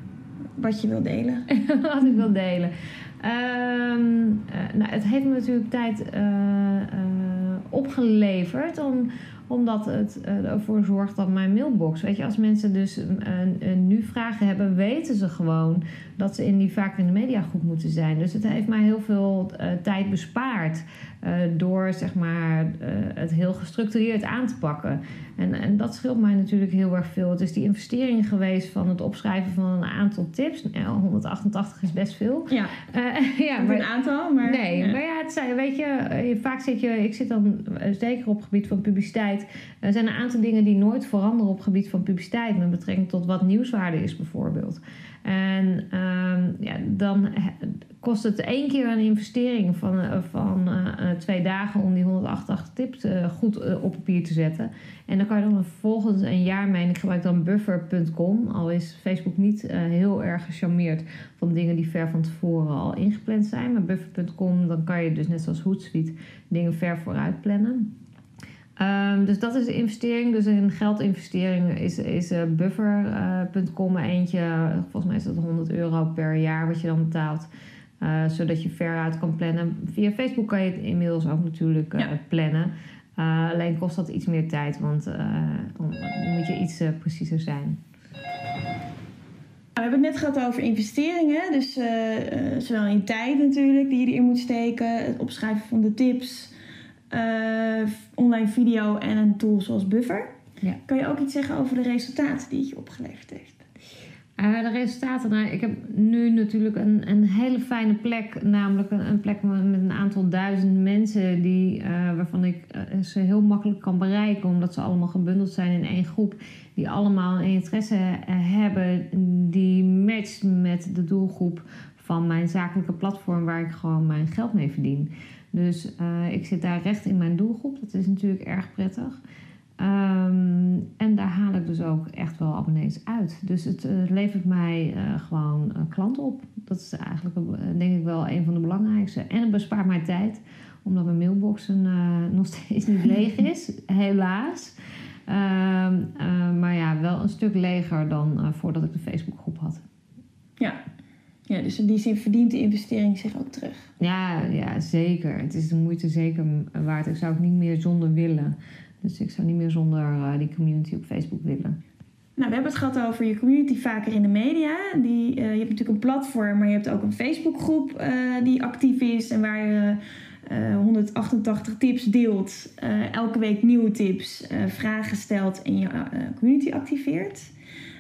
Wat je wil delen. Wat ik wil delen. Ehm, eh, nou, het heeft me natuurlijk tijd eh, opgeleverd. Om, omdat het ervoor zorgt dat mijn mailbox... Weet je, als mensen dus nu vragen hebben... weten ze gewoon dat ze in die vaker in de mediagroep moeten zijn. Dus het heeft mij heel veel eh, tijd bespaard... eh, door zeg maar, eh, het heel gestructureerd aan te pakken. En, en dat scheelt mij natuurlijk heel erg veel. Het is die investering geweest van het opschrijven van een aantal tips. Nou, 188 is best veel. Ja, ja, maar, een aantal, maar... nee, ja. maar ja, het zijn, weet je, vaak zit je, ik zit dan zeker op het gebied van publiciteit. Er zijn een aantal dingen die nooit veranderen op het gebied van publiciteit met betrekking tot wat nieuwswaarde is bijvoorbeeld. En ehm, ja, dan kost het één keer een investering van, eh, van eh, eh, twee dagen om die 188 tips goed op papier te zetten. En dan kan je dan vervolgens een jaar mee, ik gebruik dan buffer.com, al is Facebook niet heel erg gecharmeerd van dingen die ver van tevoren al ingepland zijn. Maar buffer.com, dan kan je dus net zoals Hootsuite dingen ver vooruit plannen. Ehm, dus dat is de investering. Dus een geldinvestering is, is eh, buffer.com eentje. Volgens mij is dat 100 euro per jaar wat je dan betaalt. eh, zodat je veruit kan plannen. Via Facebook kan je het inmiddels ook natuurlijk eh, Ja. plannen. Eh, alleen kost dat iets meer tijd, want eh, dan moet je iets eh, preciezer zijn. We hebben het net gehad over investeringen. Dus eh, eh, zowel in tijd natuurlijk, die je erin moet steken. Het opschrijven van de tips. Eh, online video en een tool zoals Buffer. Ja. Kan je ook iets zeggen over de resultaten die het je opgeleverd heeft? Uh, de resultaten, nou, ik heb nu natuurlijk een, een hele fijne plek, namelijk een, een plek met een aantal duizend mensen die, uh, waarvan ik ze heel makkelijk kan bereiken, omdat ze allemaal gebundeld zijn in één groep, die allemaal een interesse hebben die matcht met de doelgroep van mijn zakelijke platform waar ik gewoon mijn geld mee verdien. Dus ik zit daar recht in mijn doelgroep, dat is natuurlijk erg prettig. Um, en daar haal ik dus ook echt wel abonnees uit. Dus het, uh, levert mij uh, gewoon klanten op. Dat is eigenlijk denk ik wel een van de belangrijkste. En het bespaart mij tijd, omdat mijn mailbox nog steeds niet leeg is, helaas. Um, maar ja, wel een stuk leger dan voordat ik de Facebookgroep had. Ja. Ja, dus in die zin verdient de investering zich ook terug. Ja, ja, zeker. Het is de moeite zeker waard. Ik zou het niet meer zonder willen. Dus ik zou niet meer zonder uh, die community op Facebook willen. Nou, we hebben het gehad over je community vaker in de media. Die, uh, je hebt natuurlijk een platform, maar je hebt ook een Facebookgroep uh, die actief is en waar je 188 tips deelt. elke week nieuwe tips, vragen stelt en je community activeert.